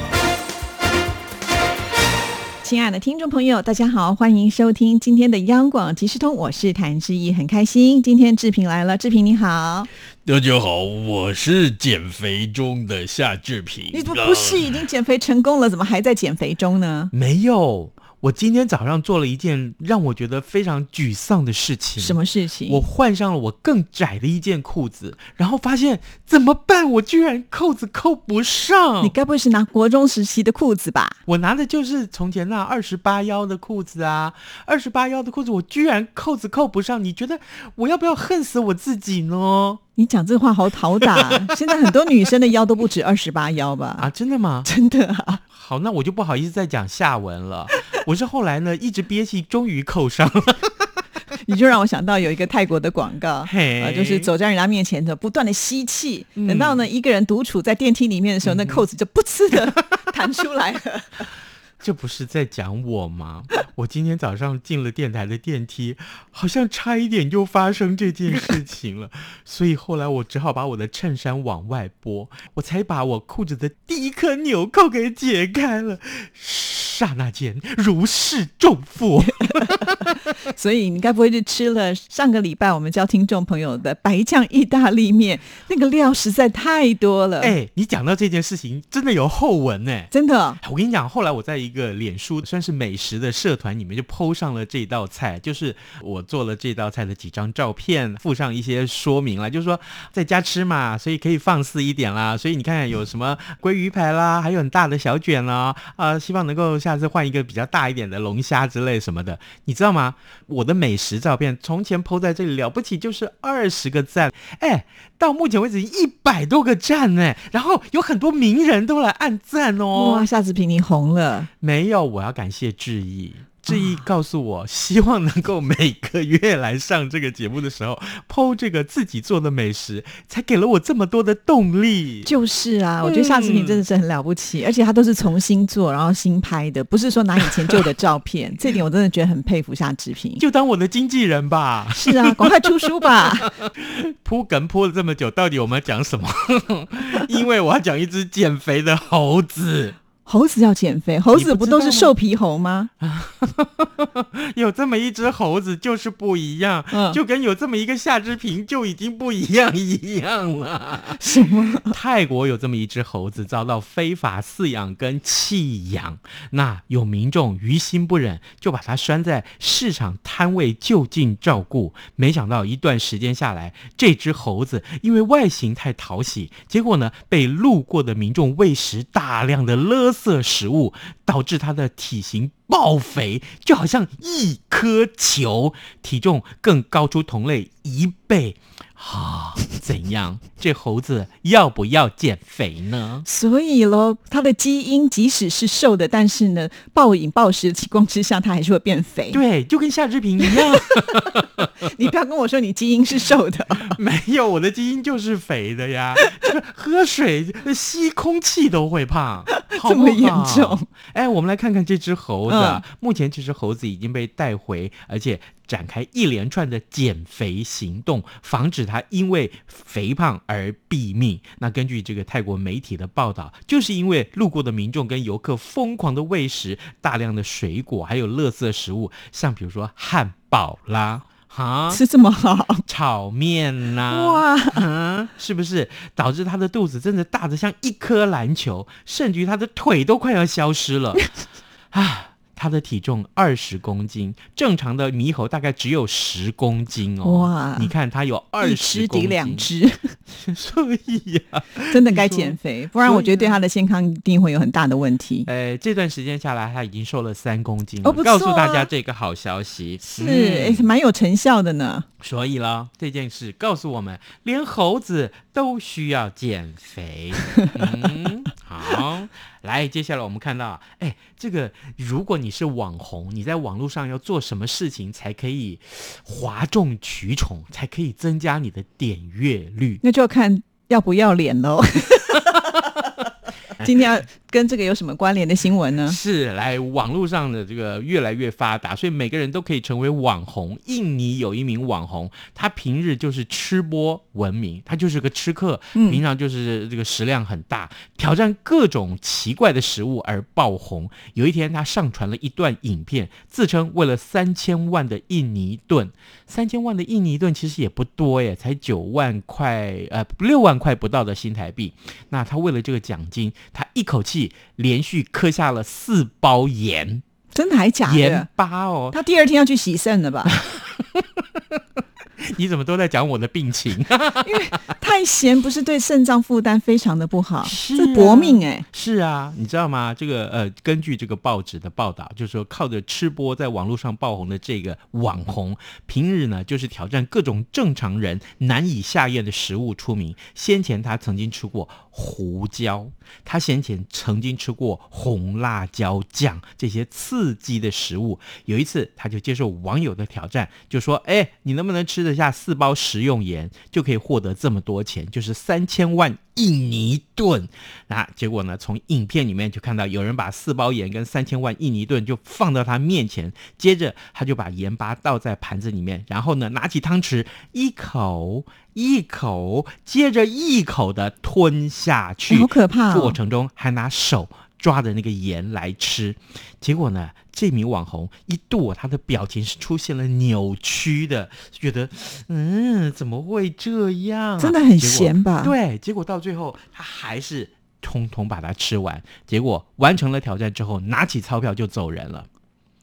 亲爱的听众朋友，大家好，欢迎收听今天的央广即时通，我是谭志毅，很开心今天志平来了，志平你好。大家好，我是减肥中的夏志平。你不不是已经减肥成功了，怎么还在减肥中呢？没有。我今天早上做了一件让我觉得非常沮丧的事情。什么事情？我换上了我更窄的一件裤子，然后发现怎么办？我居然扣子扣不上。你该不会是拿国中时期的裤子吧？我拿的就是从前那二十八腰的裤子啊，二十八腰的裤子，我居然扣子扣不上。你觉得我要不要恨死我自己呢？你讲这话好讨打。现在很多女生的腰都不止二十八腰吧？啊，真的吗？真的啊。好，那我就不好意思再讲下文了。我是后来呢，一直憋气，终于扣上了。你就让我想到有一个泰国的广告，啊，就是走在人家面前的，不断的吸气，等到呢一个人独处在电梯里面的时候，那扣子就噗呲的弹出来了。这不是在讲我吗？我今天早上进了电台的电梯，好像差一点就发生这件事情了，所以后来我只好把我的衬衫往外拨，我才把我裤子的第一颗纽扣给解开了。刹那间如释重负，所以你该不会是吃了上个礼拜我们教听众朋友的白酱意大利面？那个料实在太多了。哎，你讲到这件事情，真的有后文呢，真的。我跟你讲，后来我在一个脸书算是美食的社团里面就 PO 上了这道菜，就是我做了这道菜的几张照片，附上一些说明了，就是说在家吃嘛，所以可以放肆一点啦。所以你看有什么鲑鱼排啦，还有很大的小卷啦，啊，希望能够像。下次换一个比较大一点的龙虾之类什么的，你知道吗？我的美食照片从前 PO 在这里了不起就是二十个赞，哎，到目前为止一百多个赞呢，然后有很多名人都来按赞哦。哇，夏子平你红了？没有，我要感谢志毅。志毅告诉我，希望能够每个月来上这个节目的时候，剖这个自己做的美食，才给了我这么多的动力。就是啊，我觉得夏志平真的是很了不起，而且他都是重新做，然后新拍的，不是说拿以前旧的照片。这点我真的觉得很佩服夏志平。就当我的经纪人吧。是啊，赶快出书吧。铺梗铺了这么久，到底我们要讲什么？因为我要讲一只减肥的猴子。猴子要减肥，猴子不都是瘦皮猴吗？有这么一只猴子就是不一样，就跟有这么一个夏之平就已经不一样一样了。什么？泰国有这么一只猴子遭到非法饲养跟弃养，那有民众于心不忍，就把它拴在市场摊位就近照顾。没想到一段时间下来，这只猴子因为外形太讨喜，结果呢被路过的民众喂食大量的勒。色食物导致它的体型爆肥，就好像一颗球，体重更高出同类一倍。啊，怎样？这猴子要不要减肥呢？所以喽，它的基因即使是瘦的，但是呢，暴饮暴食的情况之下，它还是会变肥。对，就跟夏志平一样。你不要跟我说你基因是瘦的，没有，我的基因就是肥的呀。喝水、吸空气都会胖，这么严重？哎，我们来看看这只猴子。目前这只猴子已经被带回，而且。展开一连串的减肥行动，防止它因为肥胖而毙命。那根据这个泰国媒体的报道，就是因为路过的民众跟游客疯狂的喂食大量的水果，还有垃圾食物，像比如说汉堡啦，哈，吃这么好，炒面呐，哇，是不是？导致他的肚子真的大的像一颗篮球，甚至于他的腿都快要消失了。啊？它的体重二十公斤，正常的猕猴大概只有十公斤哦。哇！你看他有二十公斤，两只，所以呀，真的该减肥，不然我觉得对他的健康一定会有很大的问题。哎，这段时间下来，他已经瘦了三公斤。哦，告诉大家这个好消息，是蛮有成效的呢。所以啦，这件事告诉我们，连猴子都需要减肥。嗯，好。来，接下来我们看到，哎，这个如果你是网红，你在网络上要做什么事情才可以哗众取宠，才可以增加你的点阅率？那就要看要不要脸喽。今天要跟这个有什么关联的新闻呢？是来网络上的这个越来越发达，所以每个人都可以成为网红。印尼有一名网红，他平日就是吃播闻名，他就是个吃客，平常就是这个食量很大，挑战各种奇怪的食物而爆红。有一天，他上传了一段影片，自称为了三千万的印尼盾，三千万的印尼盾其实也不多耶，才九万块，呃，六万块不到的新台币。那他为了这个奖金，他一口气。连续磕下了四包盐，真的还假的？盐巴哦，他第二天要去洗肾了吧？你怎么都在讲我的病情？因为太咸不是对肾脏负担非常的不好，是搏命哎。是啊，你知道吗？这个呃，根据这个报纸的报道，就是说靠着吃播在网络上爆红的这个网红，平日呢就是挑战各种正常人难以下咽的食物出名。先前他曾经吃过胡椒，他先前曾经吃过红辣椒酱这些刺激的食物。有一次，他就接受网友的挑战，就说：“哎，你能不能吃得下四包食用盐，就可以获得这么多钱，就是三千万印尼盾。那结果呢？从影片里面就看到有人把四包盐跟三千万印尼盾就放到他面前，接着他就把盐巴倒在盘子里面，然后呢，拿起汤匙一口一口接着一口的吞下去，好可怕！过程中还拿手。抓着那个盐来吃，结果呢？这名网红一度他的表情是出现了扭曲的，觉得嗯，怎么会这样？真的很咸吧？对，结果到最后他还是通通把它吃完，结果完成了挑战之后，拿起钞票就走人了。